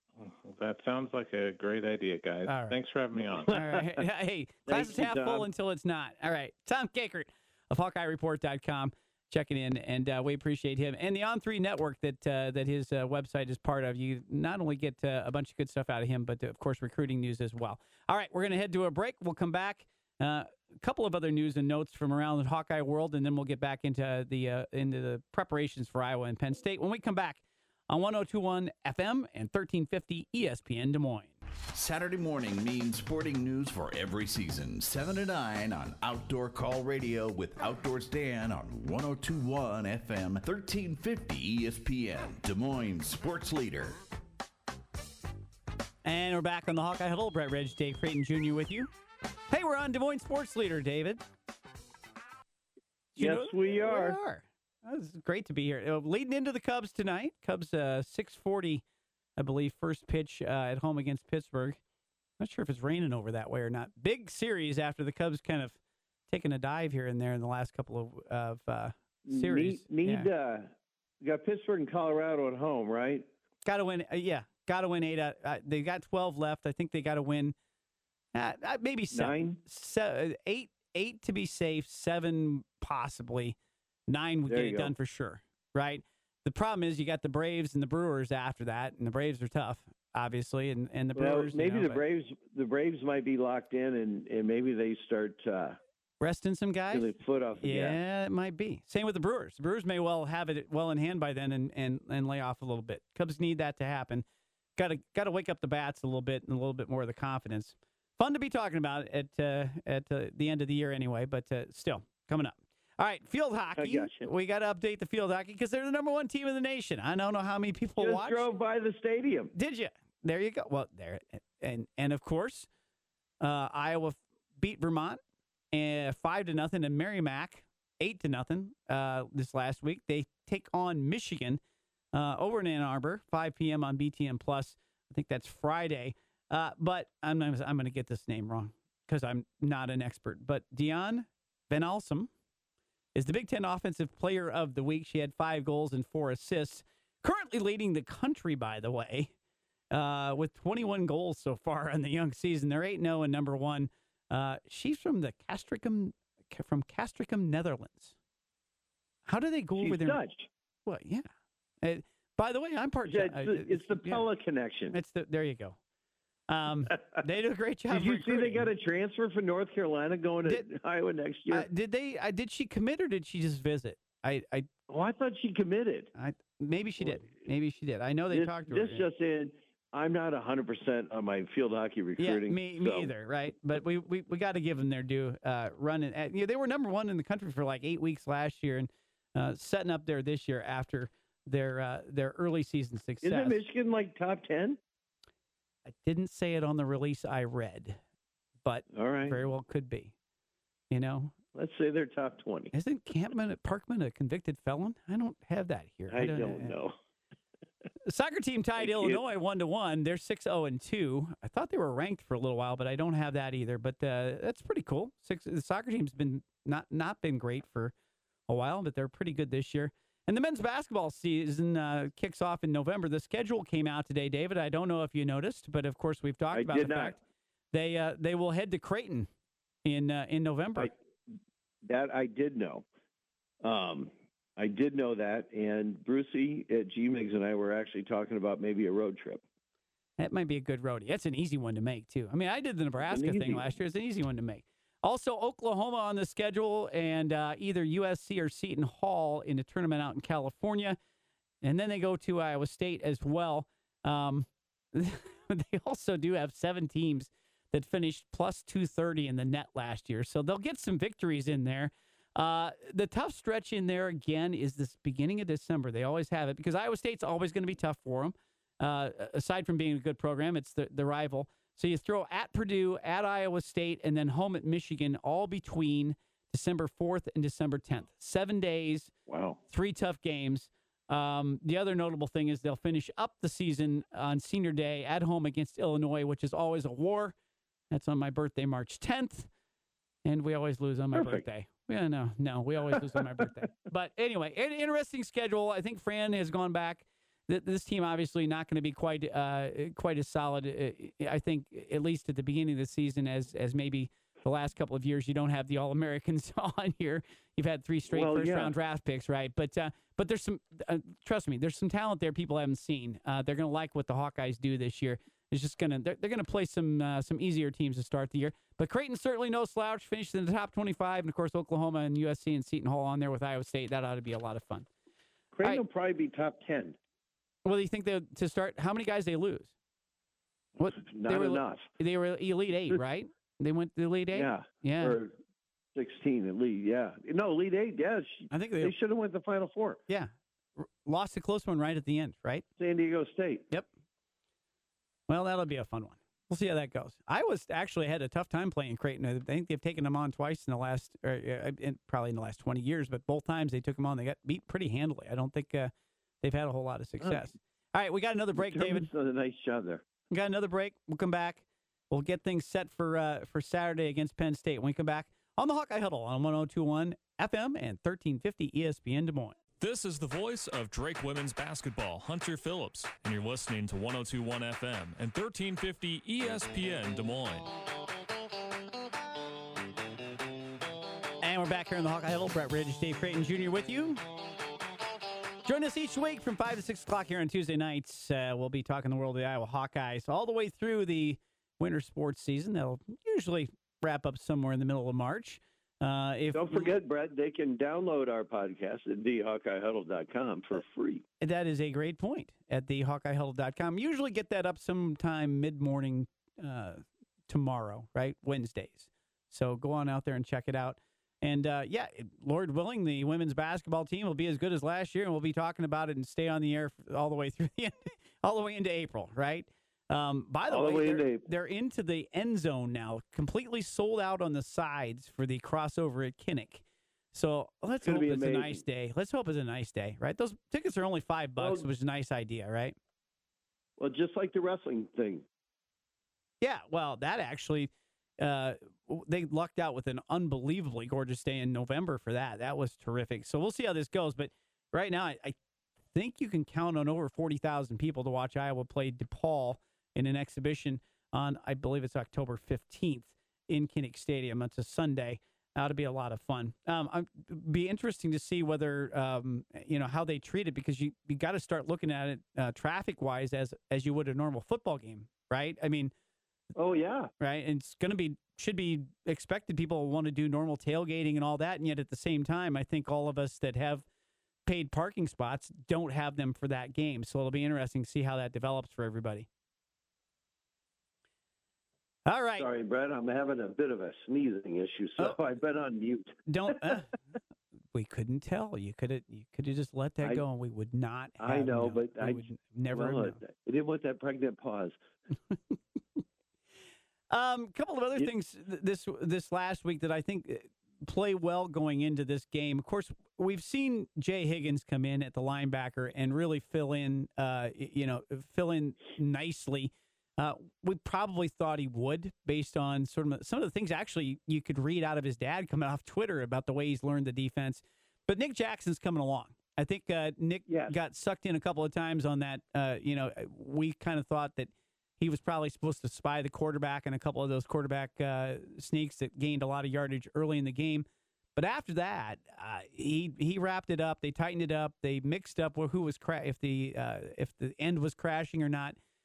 That sounds like a great idea, guys. Right. Thanks for having me on. All right. Hey, class is half full until it's not. All right. Tom Kakert of HawkeyeReport.com checking in, and uh, we appreciate him. And the On Three Network that uh, that his uh, website is part of. You not only get uh, a bunch of good stuff out of him, but of course recruiting news as well. All right, we're going to head to a break. We'll come back. Uh, a couple of other news and notes from around the Hawkeye world, and then we'll get back into the uh, into the preparations for Iowa and Penn State when we come back on 1021 FM and 1350 ESPN Des Moines. Saturday morning means sporting news for every season. 7 to 9 on Outdoor Call Radio with Outdoors Dan on 1021 FM, 1350 ESPN, Des Moines sports leader. And we're back on the Hawkeye Huddle. Brett Reg, Dave Creighton Jr. with you. Hey, we're on Des Moines Sports Leader, David. You Yes, know- we are. We are. It's great to be here. Uh, leading into the Cubs tonight. Cubs uh, 640, I believe, first pitch uh, at home against Pittsburgh. Not sure if it's raining over that way or not. Big series after the Cubs kind of taking a dive here and there in the last couple of, of uh, series. Need, need Yeah. uh, got Pittsburgh and Colorado at home, right? Got to win. Uh, yeah, got to win eight. Out, uh, they got twelve left. I think they got to win. Maybe seven, Nine? se- eight, eight to be safe. Seven possibly. Nine would There get it go. done for sure. Right. The problem is you got the Braves and the Brewers after that, and the Braves are tough, obviously, and and the Well, Brewers. you maybe know, the Braves the Braves might be locked in, and, and maybe they start uh, resting some guys. foot off gas. Yeah, it might be. Same with the Brewers. The Brewers may well have it well in hand by then and, and, and lay off a little bit. Cubs need that to happen. Got to got to wake up the bats a little bit and a little bit more of the confidence. Fun to be talking about at uh, at uh, the end of the year anyway, but uh, still coming up. All right, field hockey. gotcha. We got to update the field hockey because they're the number one team in the nation. I don't know how many people Just watch. drove by the stadium. Did you? There you go. Well, there and and of course, uh, Iowa beat Vermont and five to nothing, and Merrimack eight to nothing uh, this last week. They take on Michigan uh, over in Ann Arbor, 5 p.m. on BTN Plus. I think that's Friday. Uh, but I'm I'm going to get this name wrong because I'm not an expert. But Dionne Van Aalsum is the Big Ten Offensive Player of the Week. She had five goals and four assists. Currently leading the country, by the way, uh, with 21 goals so far in the young season. They're 8 0 and number one. Uh, she's from the Castricum, from Castricum, Netherlands. How do they go She's over there? Dutch. Well, yeah. Uh, by the way, I'm part. Yeah, it's, uh, the, it's the yeah. Pella connection. It's the there you go. Um, they do a great job. Did you see they got a transfer from North Carolina going to Did- Iowa next year? Uh, did they? Uh, did she commit or did she just visit? I, I, oh, I thought she committed. I maybe she did. Maybe she did. I know they this, talked to her. this just in. I'm not 100% on my field hockey recruiting. me, me so- either, right? But we, we, we got to give them their due. Uh, running, at, you know, they were number one in the country for like eight weeks last year, and uh, setting up there this year after their uh, their early season success. Isn't Michigan like top ten? I didn't say it on the release I read, but All right. very well could be. You know, Let's say they're top twenty. isn't Campman Parkman a convicted felon? I don't have that here. I don't know. The soccer team tied Thank. Illinois one to one. They're six zero and two. I thought they were ranked for a little while, but I don't have that either. But uh, that's pretty cool. Six. The soccer team's been not not been great for a while, but they're pretty good this year. And the men's basketball season uh, kicks off in November. The schedule came out today, David. I don't know if you noticed, but of course we've talked I about did the not. fact they uh, they will head to Creighton in uh, in November. I- That I did know. Um, I did know that, and Brucey at G-Mig's and I were actually talking about maybe a road trip. That might be a good roadie. That's an easy one to make too. I mean, I did the Nebraska thing one. last year. It's an easy one to make. Also, Oklahoma on the schedule, and uh, either USC or Seton Hall in a tournament out in California, and then they go to Iowa State as well. Um, they also do have seven teams that finished plus 230 in the net last year, so they'll get some victories in there. Uh, the tough stretch in there again is this beginning of December. They always have it because Iowa State's always going to be tough for them. Uh, aside from being a good program, it's the, the rival. So you throw at Purdue, at Iowa State, and then home at Michigan, all between December 4th and December 10th. Seven days, Wow. three tough games. Um, the other notable thing is they'll finish up the season on senior day at home against Illinois, which is always a war. That's on my birthday, March 10th. And we always lose on my Perfect. birthday. Yeah, no, no, we always lose on my birthday. But anyway, an interesting schedule. I think Fran has gone back. Th- This team obviously not going to be quite uh, quite as solid. uh, I think at least at the beginning of the season as as maybe the last couple of years. You don't have the All Americans on here. You've had three straight Well, first yeah. round draft picks, right? But uh, but there's some uh, trust me, there's some talent there people haven't seen. Uh, they're going to like what the Hawkeyes do this year. It's just gonna they're, they're gonna play some uh, some easier teams to start the year. But Creighton certainly no slouch. Finished in the top 25, and of course Oklahoma and USC and Seton Hall on there with Iowa State. That ought to be a lot of fun. Creighton right. will probably be top ten. Well, do you think they to start? How many guys they lose? What Not were- enough. they were elite eight, right? They went to the elite eight. Yeah. yeah. Or sixteen at least. Yeah. No, elite eight. Yeah. I think They should have went to Final Four. Yeah. Lost a close one right at the end, right? San Diego State. Yep. Well, that'll be a fun one. We'll see how that goes. I was actually had a tough time playing Creighton. I think they've taken them on twice in the last, or, uh, in, probably in the last 20 years, but both times they took them on, they got beat pretty handily. I don't think uh, they've had a whole lot of success. All right, we got another break, David. McDermott's done a nice job there. We got another break. We'll come back. We'll get things set for uh, for Saturday against Penn State. When we come back on the Hawkeye Huddle on 1021 FM and 1350 ESPN Des Moines. This is the voice of Drake women's basketball, Hunter Phillips, and you're listening to 1021 FM and 1350 ESPN Des Moines. And we're back here in the Hawkeye Huddle. Brett Ridge, Dave Creighton Jr. with you. Join us each week from 5 to 6 o'clock here on Tuesday nights. Uh, we'll be talking the world of the Iowa Hawkeyes all the way through the winter sports season. They'll usually wrap up somewhere in the middle of March. Uh, if Don't forget, Brett, they can download our podcast at thehawkeyehuddle.com for free. That is a great point at the HawkeyeHuddle.com. Usually get that up sometime mid morning uh, tomorrow, right? Wednesdays. So go on out there and check it out. And uh, yeah, Lord willing, the women's basketball team will be as good as last year, and we'll be talking about it and stay on the air all the way through the end, all the way into April, right? Um, by the All the way, way they're, into they're into the end zone now, completely sold out on the sides for the crossover at Kinnick. So let's hope it's a nice day. Let's hope it's a nice day, right? Those tickets are only five bucks, Well- which is a nice idea, right? Well, just like the wrestling thing. Yeah, well, that actually, uh, they lucked out with an unbelievably gorgeous day in November for that. That was terrific. So we'll see how this goes. But right now, I, I think you can count on over 40,000 people to watch Iowa play DePaul in an exhibition on, I believe it's October 15th in Kinnick Stadium. It's a Sunday. That'll be a lot of fun. Um, I'm, be interesting to see whether um, you know how they treat it because you you got to start looking at it uh, traffic wise as as you would a normal football game, right? I mean, Oh, yeah. right? And it's going to be should be expected. People want to do normal tailgating and all that, and yet at the same time, I think all of us that have paid parking spots don't have them for that game. So it'll be interesting to see how that develops for everybody. All right, Sorry, Brett. I'm having a bit of a sneezing issue, so Oh. I've been on mute. don't uh, we couldn't tell. You could have you could have just let that I- go, and we would not. Have I know, known. but We I would never. well. I didn't want that pregnant pause. Um, a couple of other things this this last week that I think uh, play well going into this game. Of course, we've seen Jay Higgins come in at the linebacker and really fill in, uh, you know, fill in nicely. Uh, we probably thought he would, based on sort of some of the things actually you could read out of his dad coming off Twitter about the way he's learned the defense. But Nick Jackson's coming along. I think uh, Nick Yes. got sucked in a couple of times on that. Uh, you know, we kind of thought that he was probably supposed to spy the quarterback and a couple of those quarterback uh, sneaks that gained a lot of yardage early in the game. But after that, uh, he he wrapped it up. They tightened it up. They mixed up who was cra- if the uh, if the end was crashing or not.